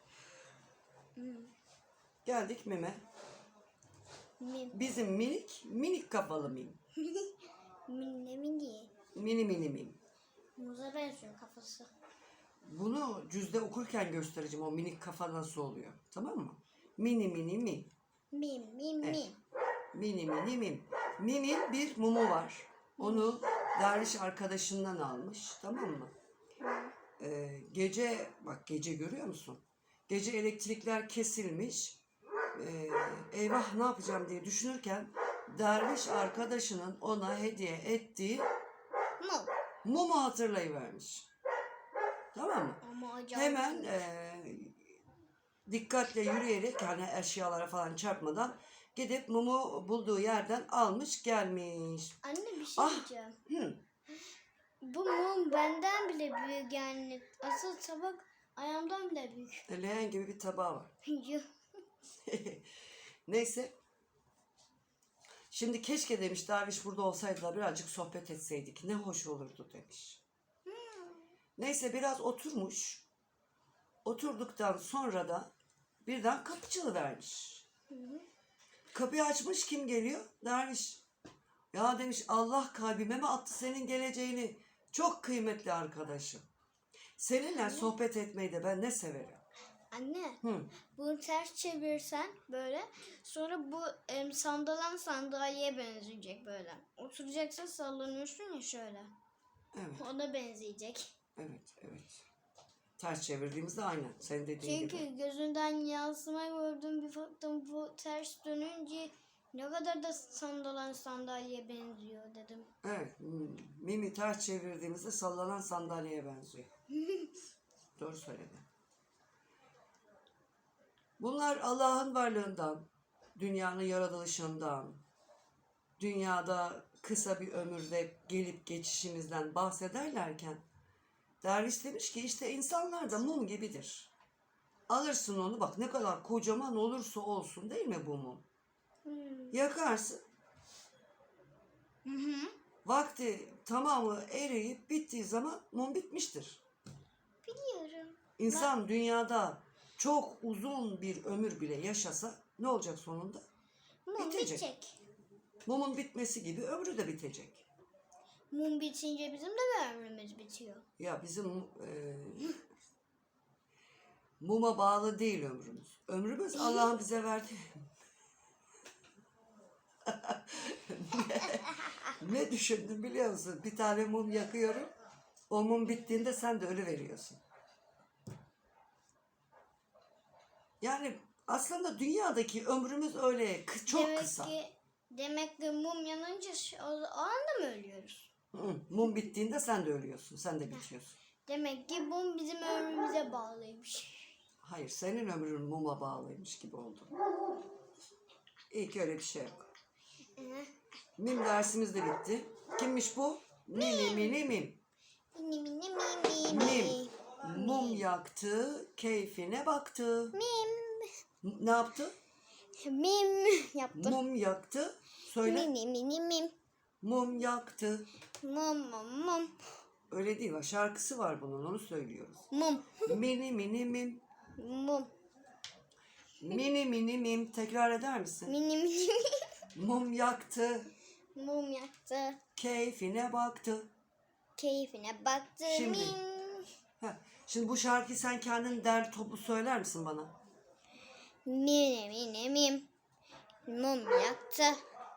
Geldik. Mim. Bizim minik, minik kafalı mim. Mini mini. Mini mini mim. Muza benziyor kafası. Bunu cüzde okurken göstereceğim o minik kafa nasıl oluyor. Tamam mı? Mini mini mim. Mim mim Evet. mim. Mini mini mim. Mim'in bir mumu var. Onu derviş arkadaşından almış. Tamam mı? Ee, gece bak gece görüyor musun? Gece elektrikler kesilmiş. Ee, eyvah ne yapacağım diye düşünürken derviş arkadaşının ona hediye ettiği Mum. mumu hatırlayıvermiş. Tamam mı? Hemen eee, dikkatle yürüyerek hani eşyalara falan çarpmadan gidip mumu bulduğu yerden almış gelmiş. Anne bir şey Ah. diyeceğim. Hı. Bu mum benden bile büyük yani. Asıl tabak ayağımdan bile büyük. Leğen gibi bir tabağı var. Neyse. Şimdi keşke demiş Derviş burada olsaydı da birazcık sohbet etseydik. Ne hoş olurdu demiş. Neyse biraz oturmuş. Oturduktan sonra da birden kapı çalıvermiş. Kapıyı açmış kim geliyor? Derviş. Ya demiş Allah kalbime mi attı senin geleceğini? Çok kıymetli arkadaşım. Seninle sohbet etmeyi de ben ne severim. Anne Hı. bunu ters çevirsen böyle sonra bu em, sandalan sandalyeye benzeyecek böyle. Oturacaksın sallanıyorsun ya şöyle. Evet. Ona benzeyecek. Evet, evet. Ters çevirdiğimizde aynen senin dediğin Çünkü gibi. gözünden yansıma gördüm bir baktım bu ters dönünce ne kadar da sandalan sandalyeye benziyor dedim. Evet, hmm, mimi ters çevirdiğimizde sallanan sandalyeye benziyor. Doğru söyledin. Bunlar Allah'ın varlığından, dünyanın yaratılışından, dünyada kısa bir ömürde gelip geçişimizden bahsederlerken derviş demiş ki işte insanlar da mum gibidir. Alırsın onu bak ne kadar kocaman olursa olsun değil mi bu mum? Hmm. Yakarsın. Hı hı. Vakti tamamı eriyip bittiği zaman mum bitmiştir. İnsan dünyada çok uzun bir ömür bile yaşasa ne olacak sonunda? Mum Bitecek. bitecek. Mumun bitmesi gibi ömrü de bitecek. Mum bitince bizim de bir ömrümüz bitiyor. Ya bizim e, muma bağlı değil ömrümüz. Ömrümüz Allah'ın bize verdiği. ne, ne düşündüm biliyor musun? Bir tane mum yakıyorum. O mum bittiğinde sen de ölü veriyorsun. Yani aslında dünyadaki ömrümüz öyle kı- çok demek kısa. Ki, demek ki mum yanınca ş- o, o anda mı ölüyoruz? Hı, Mum bittiğinde sen de ölüyorsun. Sen de bitiyorsun. Demek ki mum bizim ömrümüze bağlıymış. Hayır, senin ömrün muma bağlıymış gibi oldu. İyi ki öyle bir şey yok. Ee, Mim dersimiz de bitti. Kimmiş bu? Mini mini mim. Mini mini mi mi Mim. mi. Mum yaktı, keyfine baktı. Mim. Ne yaptı? Mim yaptım. Mum yaktı. Söyle. Mini mini mim. Mum yaktı. Mum mum mum. Öyle değil var. Şarkısı var bunun. Onu söylüyoruz. Mum. Mini mini mim. Mum. Mini mini mim. Tekrar eder misin? Mini mini mi. Mum yaktı. Mum yaktı. Keyfine baktı. Keyfine baktı. Şimdi. Mim. Heh. Şimdi bu şarkıyı sen kendin der toplu söyler misin bana? Mini mini mim. Mum yaktı.